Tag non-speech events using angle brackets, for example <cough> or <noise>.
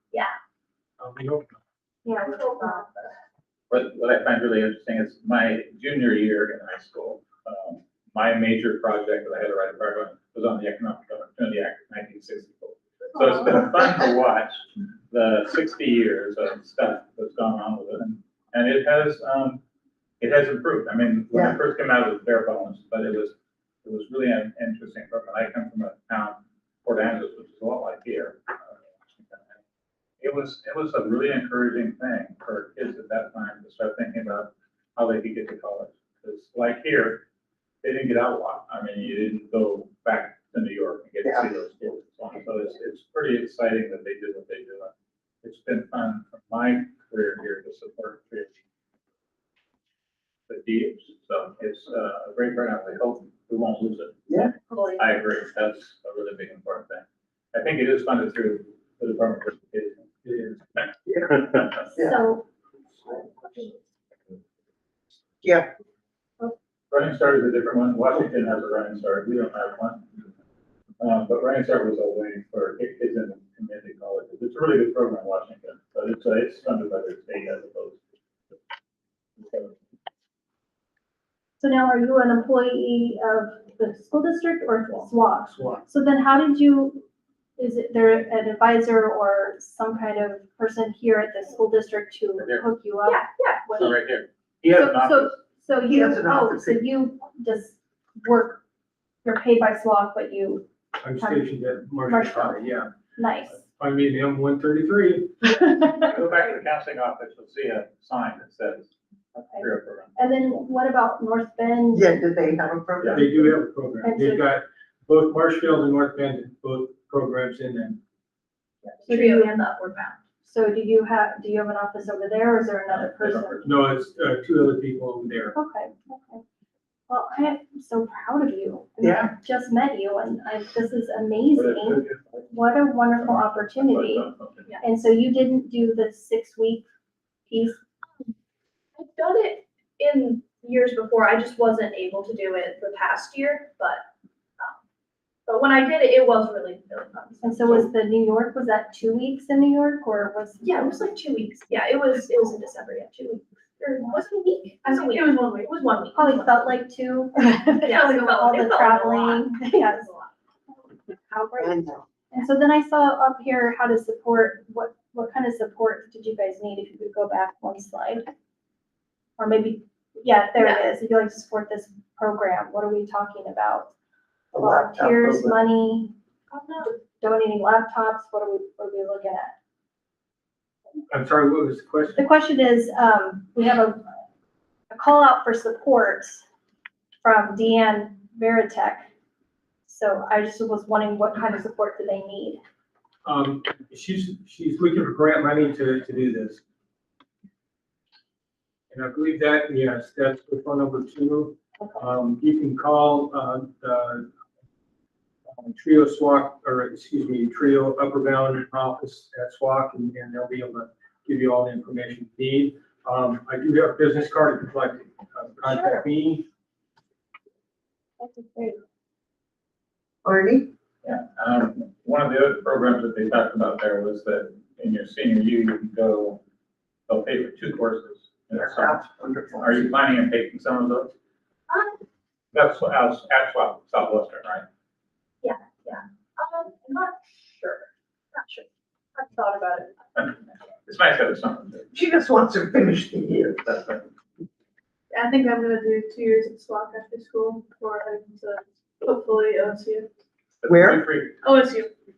Um, you know, Yeah, cool. What, what I find really interesting is my junior year in high school, um, my major project that I had to write a part on was on the Economic Opportunity Act of nineteen sixty-four. So it's been fun to watch the sixty years of stuff that's gone on with it. and- And it has, um, it has improved. I mean, when it first came out, it was bare bones, but it was, it was really an interesting program. I come from a town, Port Angeles, which is a lot like here. uh, it was, it was a really encouraging thing for kids at that time to start thinking about how they could get to college. Because like here, they didn't get out a lot. I mean, you didn't go back to New York and get to see those schools. and so on. So it's, it's pretty exciting that they did what they did. It's been fun for my career here to support kids. The deeps, so it's uh, a great turnout. We hope we won't lose it. I agree. That's a really big important thing. I think it is funded through the Department of Education. it is. So, Running Start is a different one. Washington has a Running Start. We don't have one. Um, but Running Start was a way for kids in community colleges. It's a really good program in Washington, but it's, uh, it's funded by the state as opposed to. so now are you an employee of the school district or SWAC? SWAC. So then how did you, is it there an advisor or some kind of person here at the school district to Right there. hook you up? Yeah, yeah, What- So right here. He has So, an office. so, so He you, has an oh, office so you just work, you're paid by SWAC, but you, I'm stationed at Marshall Marshall. County, yeah. nice. I'm in M one thirty-three. Go back to the counseling office, you'll see a sign that says career program. And then what about North Bend? Yeah, do they have a program? They do have a program. And They've so- got both Marshfield and North Bend, both programs in them. So do you end up or bound? So do you have, do you have an office over there or is there another They don't person? work. No, it's, uh, two other people over there. Okay, okay. Well, I am so proud of you. I mean, I Just met you and I, this is But it's- amazing. it's- What a wonderful opportunity. And so you didn't do the six-week piece? I've done it in years before, I just wasn't able to do it the past year, but, um, but when I did it, it was really, really fun. And so was the New York, was that two weeks in New York or was? Yeah, it was like two weeks, yeah, it was, it was in December, yeah, two weeks, or was it a week? I think it was one week, it was one week. Probably felt like <laughs> two. Yeah, it felt- All it the felt like a lot. traveling. <laughs> Yes. It was a lot. How great. I know. And so then I saw up here how to support, what, what kind of support did you guys need, if you could go back one slide? Or maybe, yeah, there Yeah. it is, if you like to support this program, what are we talking about? A laptop Volunteers, program. money, I don't know. donating laptops, what are we, what are we looking at? I'm sorry, what was the question? The question is, um, we have a, a call out for support from Deanne Veritek. So I just was wondering what kind of support do they need? Um, she's, she's looking for grant money to, to do this. And I believe that, yes, that's the phone number two. Um, you can call, uh, the uh, Trio SWAC, or excuse me, Trio Upper Bound Office at SWAC, and, and they'll be able to give you all the information you need. Um, I do have a business card if you'd like to uh, contact me. That's great. Arnie? Yeah, um, one of the other programs that they talked about there was that in your senior year, you can go, they'll pay for two courses. in the summer. That's wonderful. Are you planning on taking some of those? Um, That's what- at Swap, Southwestern, right? <laughs> um, I'm not sure, not sure, I've thought about it. It's nice to have something. to- She just wants to finish the year. that's right. I think I'm gonna do two years at SWAC after school before heading to hopefully OSU. But Where? feel free. OSU.